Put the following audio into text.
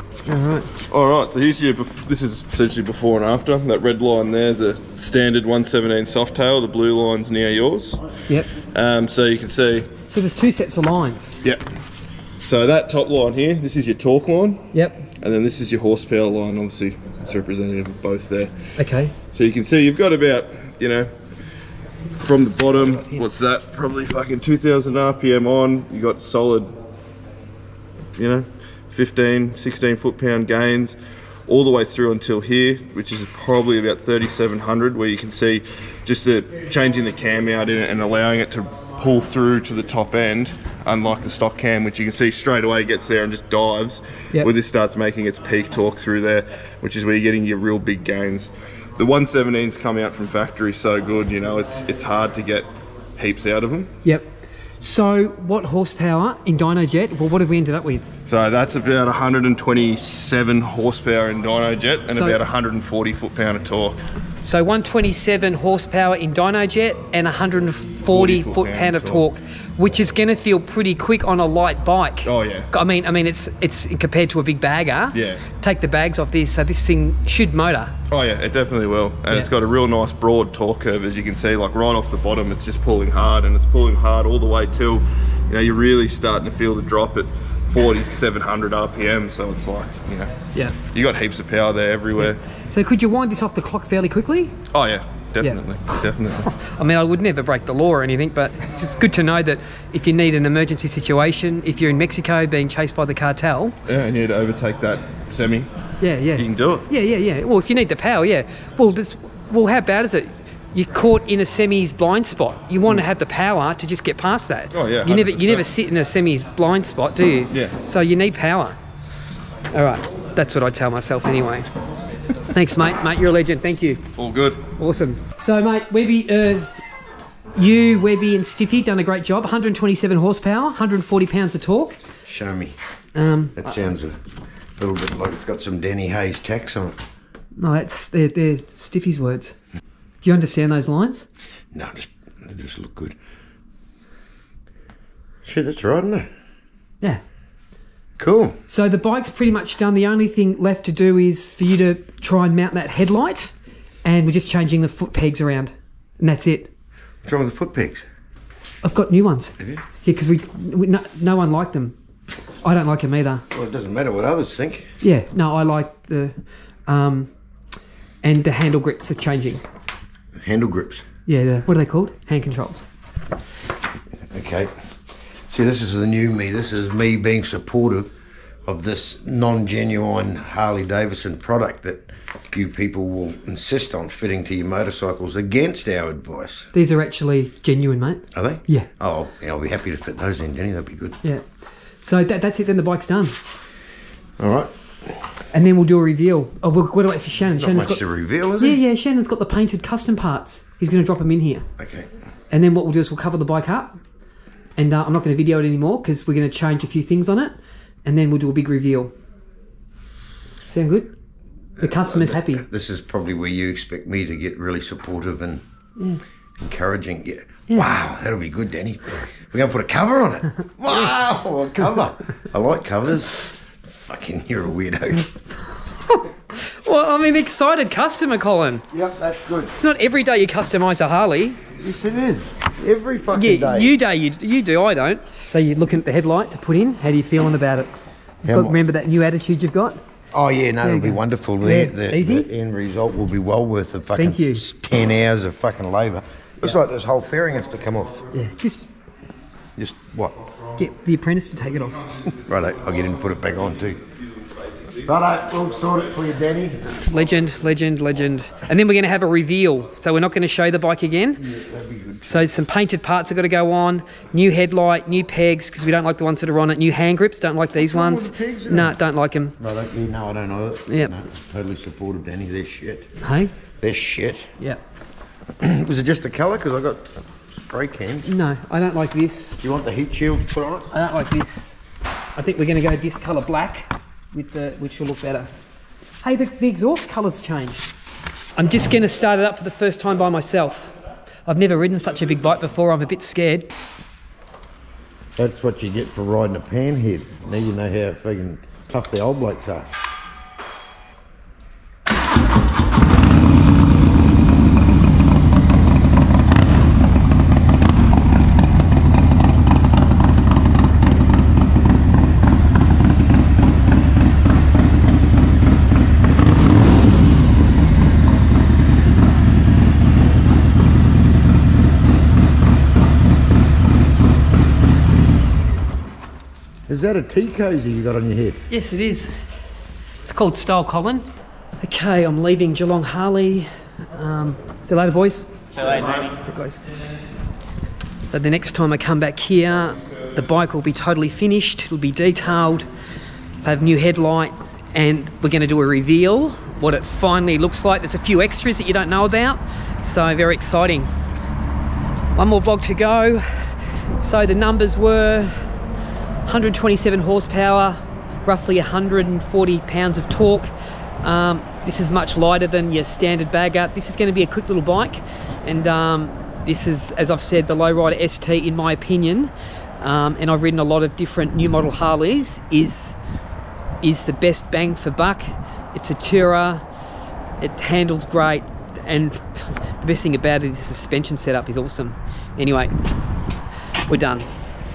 All right. All right, so here's your. This is essentially before and after. That red line there's a standard 117 Softail. The blue line's near yours. Yep. Um, so you can see. So there's two sets of lines. Yep. So that top line here, this is your torque line, Yep. and then this is your horsepower line. Obviously, it's representative of both there. Okay. So you can see you've got about, you know, from the bottom, what's that? Probably fucking 2000 RPM on. You got solid, you know, 15, 16 foot pound gains. all the way through until here, which is probably about 3700, where you can see just the changing the cam out in it and allowing it to pull through to the top end, unlike the stock cam, which you can see straight away gets there and just dives. Yep. Where this starts making its peak torque through there, which is where you're getting your real big gains. The 117s come out from factory so good, you know, it's it's hard to get heaps out of them. Yep. So, what horsepower in DynoJet? Well, what have we ended up with? So that's about 127 horsepower in DynoJet and So- about 140 foot-pound of torque. So 127 horsepower in DynoJet and 140 foot foot-pound pound of of torque, which is going to feel pretty quick on a light bike. Oh, yeah. I mean, I mean, it's it's compared to a big bagger. Yeah. Take the bags off this, so this thing should motor. Oh yeah, it definitely will. And it's got a real nice broad torque curve as you can see, like right off the bottom, it's just pulling hard and it's pulling hard all the way till, you know, you're really starting to feel the drop at 4700 RPM. So it's like, you know, Yeah. you got heaps of power there everywhere. So could you wind this off the clock fairly quickly? Oh yeah, definitely, definitely. I mean, I would never break the law or anything, but it's just good to know that if you need an emergency situation, if you're in Mexico being chased by the cartel, yeah, and you need to overtake that semi, yeah, yeah, you can do it. Yeah, yeah, yeah. Well, if you need the power, yeah. Well, this, well, how bad is it? You're caught in a semi's blind spot. You want to mm. have the power to just get past that. Oh, yeah, You never, you never sit in a semi's blind spot, do you? Yeah. So you need power. All right, that's what I tell myself anyway. Thanks, mate. Mate, you're a legend. Thank you. All good. Awesome. So, mate, Webby, uh, you, Webby, and Stiffy done a great job. 127 horsepower, 140 pounds of torque. Show me. Um, That sounds a little bit like it's got some Denny Hayes tax on it. no, that's they're, they're Stiffy's words. Do you understand those lines? No, just they just look good. Shit, that's right, isn't it? Yeah. Cool. So the bike's pretty much done. The only thing left to do is for you to try and mount that headlight, and we're just changing the foot pegs around, and that's it. What's wrong with the foot pegs? I've got new ones. Have you? Yeah, because we, we no, no one liked them. I don't like them either. Well, it doesn't matter what others think. Yeah, no, I like the, um, and the handle grips are changing. Handle grips. Yeah, the, what are they called? Hand controls. Okay. See, this is the new me. This is me being supportive of this non-genuine Harley Davidson product that you people will insist on fitting to your motorcycles against our advice. These are actually genuine, mate. Are they? Yeah. Oh, yeah, I'll be happy to fit those in, Jenny. That'd be good. Yeah. So that, that's it. Then the bike's done, All right. and then we'll do a reveal. Oh, we'll, we'll wait for Shannon. Not Shannon's much got to reveal, is Yeah, it? yeah. Shannon's got the painted custom parts. He's going to drop them in here. Okay. And then what we'll do is we'll cover the bike up. And uh, I'm not going to video it anymore because we're going to change a few things on it. And then we'll do a big reveal. Sound good? The customer's happy. This is probably where you expect me to get really supportive and encouraging. Yeah. Wow, that'll be good, Danny. We're going to put a cover on it. Wow, a cover. I like covers. Fucking, you're a weirdo. Well, I mean, excited customer, Colin. yep, that's good. It's not every day you customise a Harley. Yes, it is. Every fucking Yeah, day. you day you, you do, I don't. So you're looking at the headlight to put in. How are you feeling about it? How Got- mu- remember that new attitude you've got? Oh yeah, no, it'll be go. wonderful. The, Yeah, the, easy? the end result will be well worth the fucking Thank you. ten hours of fucking labour. Looks like this whole fairing has to come off. Yeah. Just Just what? get the apprentice to take it off. Right, I'll get him to put it back on too. Right, we'll sort it for you, Danny. Legend, legend, legend. And then we're going to have a reveal. So we're not going to show the bike again. So some painted parts have got to go on. New headlight, new pegs because we don't like the ones that are on it. New hand grips, don't like these ones. the pegs, eh? isn't No, don't like them. Right, yeah, no, I don't know it. Yep. No, totally supportive, Danny. They're shit. Hey? They're shit. Yeah. Was it just the colour? Because I got spray cans. No, I don't like this. Do you want the heat shields put on it? I don't like this. I think we're going to go this colour black, with the which will look better. Hey, the, the exhaust colour's changed. I'm just going to start it up for the first time by myself. I've never ridden such a big bike before. I'm a bit scared. That's what you get for riding a panhead. Now you know how fucking tough the old blokes are. That a tea cozy you got on your head? Yes, it is. It's called Style Colin. Okay, I'm leaving Geelong Harley. Um, see you later, boys. So, uh, Danny. So, guys. So the next time I come back here, the bike will be totally finished. It'll be detailed. have new headlight, and we're going to do a reveal what it finally looks like. There's a few extras that you don't know about, so very exciting. One more vlog to go. So the numbers were 127 horsepower, roughly 140 pounds of torque. Um, this is much lighter than your standard bagger. This is going to be a quick little bike, and um, this is, as I've said, the Lowrider ST in my opinion. Um, and I've ridden a lot of different new model Harleys. Is is the best bang for buck. It's a tourer. It handles great, and the best thing about it is the suspension setup is awesome. Anyway, we're done